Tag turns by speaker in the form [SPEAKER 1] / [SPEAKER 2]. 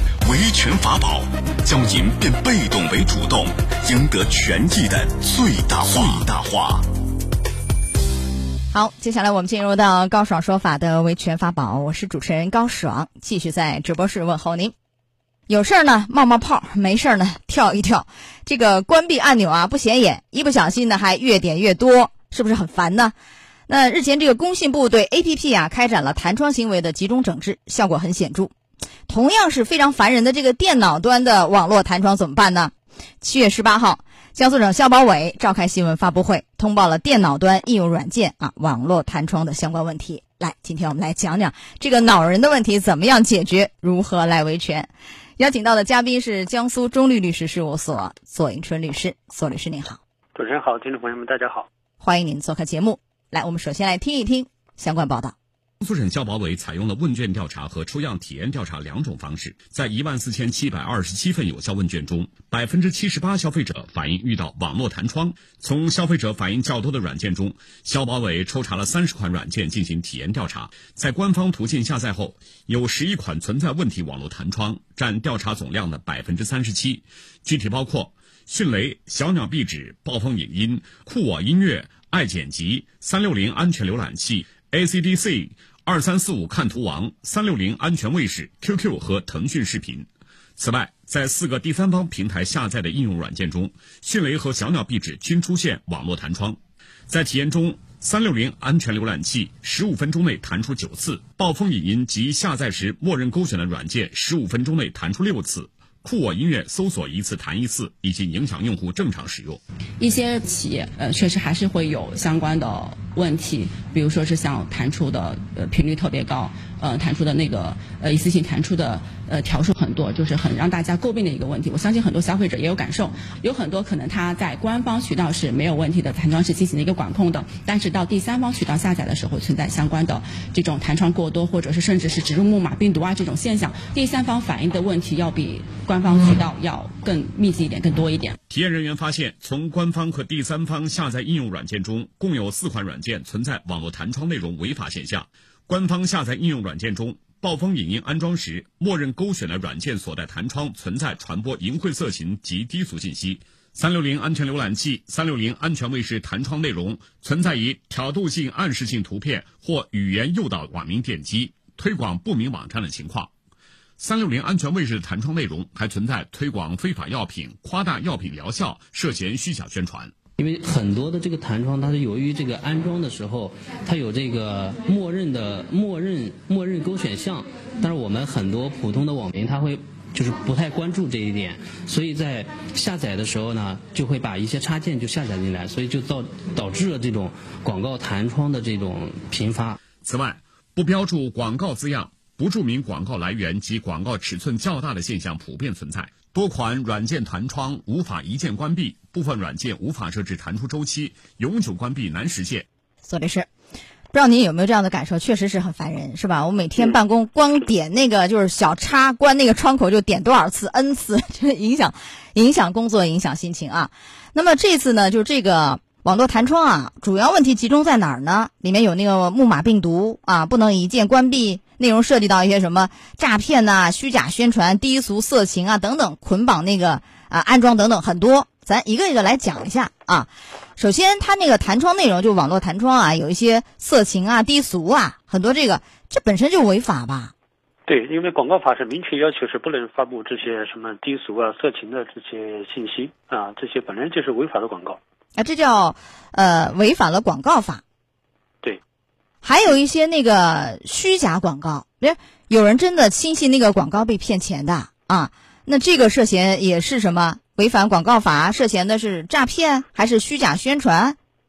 [SPEAKER 1] 维权法宝，教您变被动为主动，赢得权益的最大化。最大化。
[SPEAKER 2] 好，接下来我们进入到高爽说法的维权法宝，我是主持人高爽，继续在直播室问候您。有事儿呢冒冒泡，没事儿呢跳一跳，这个关闭按钮啊不显眼，一不小心呢还越点越多，是不是很烦呢？那日前这个工信部对 APP 啊开展了弹窗行为的集中整治，效果很显著。同样是非常烦人的这个电脑端的网络弹窗怎么办呢？七月十八号，江苏省消保委召开新闻发布会，通报了电脑端应用软件啊网络弹窗的相关问题。来，今天我们来讲讲这个恼人的问题怎么样解决，如何来维权。邀请到的嘉宾是江苏中律律师事务所左迎春律师，左律师您好。
[SPEAKER 3] 主持人好，听众朋友们大家好，
[SPEAKER 2] 欢迎您做客节目。来，我们首先来听一听相关报道。
[SPEAKER 4] 江苏省消保委采用了问卷调查和抽样体验调查两种方式，在一万四千七百二十七份有效问卷中，百分之七十八消费者反映遇到网络弹窗。从消费者反映较多的软件中，消保委抽查了三十款软件进行体验调查，在官方途径下载后，有十一款存在问题网络弹窗，占调查总量的百分之三十七。具体包括迅雷、小鸟壁纸、暴风影音、酷我音乐、爱剪辑、三六零安全浏览器。ACDC、二三四五看图王、三六零安全卫士、QQ 和腾讯视频。此外，在四个第三方平台下载的应用软件中，迅雷和小鸟壁纸均出现网络弹窗。在体验中，三六零安全浏览器十五分钟内弹出九次，暴风影音及下载时默认勾选的软件十五分钟内弹出六次。酷我音乐搜索一次弹一次，以及影响用户正常使用。
[SPEAKER 5] 一些企业呃，确实还是会有相关的问题，比如说是像弹出的呃频率特别高，呃弹出的那个呃一次性弹出的呃条数很多，就是很让大家诟病的一个问题。我相信很多消费者也有感受，有很多可能他在官方渠道是没有问题的，弹窗是进行了一个管控的，但是到第三方渠道下载的时候存在相关的这种弹窗过多，或者是甚至是植入木马病毒啊这种现象，第三方反映的问题要比官方渠道要更密集一点、更多一点。
[SPEAKER 4] 体验人员发现，从官方和第三方下载应用软件中，共有四款软件存在网络弹窗内容违法现象。官方下载应用软件中，暴风影音安装时，默认勾选的软件所带弹窗存在传播淫秽色情及低俗信息；三六零安全浏览器、三六零安全卫士弹窗内容存在以挑逗性、暗示性图片或语言诱导网民点击、推广不明网站的情况。三六零安全卫士的弹窗内容还存在推广非法药品、夸大药品疗效，涉嫌虚假宣传。
[SPEAKER 6] 因为很多的这个弹窗，它是由于这个安装的时候，它有这个默认的默认默认勾选项，但是我们很多普通的网民他会就是不太关注这一点，所以在下载的时候呢，就会把一些插件就下载进来，所以就造导致了这种广告弹窗的这种频发。
[SPEAKER 4] 此外，不标注广告字样。不注明广告来源及广告尺寸较大的现象普遍存在，多款软件弹窗无法一键关闭，部分软件无法设置弹出周期，永久关闭难实现。
[SPEAKER 2] 索律师，不知道您有没有这样的感受？确实是很烦人，是吧？我每天办公光点那个就是小叉关那个窗口就点多少次 n 次，这影响影响工作，影响心情啊。那么这次呢，就这个网络弹窗啊，主要问题集中在哪儿呢？里面有那个木马病毒啊，不能一键关闭。内容涉及到一些什么诈骗呐、虚假宣传、低俗色情啊等等，捆绑那个啊安装等等很多，咱一个一个来讲一下啊。首先，它那个弹窗内容就网络弹窗啊，有一些色情啊、低俗啊，很多这个这本身就违法吧？
[SPEAKER 3] 对，因为广告法是明确要求是不能发布这些什么低俗啊、色情的这些信息啊，这些本来就是违法的广告。
[SPEAKER 2] 啊，这叫呃违反了广告法。还有一些那个虚假广告，别有人真的轻信那个广告被骗钱的啊，那这个涉嫌也是什么违反广告法？涉嫌的是诈骗还是虚假宣传？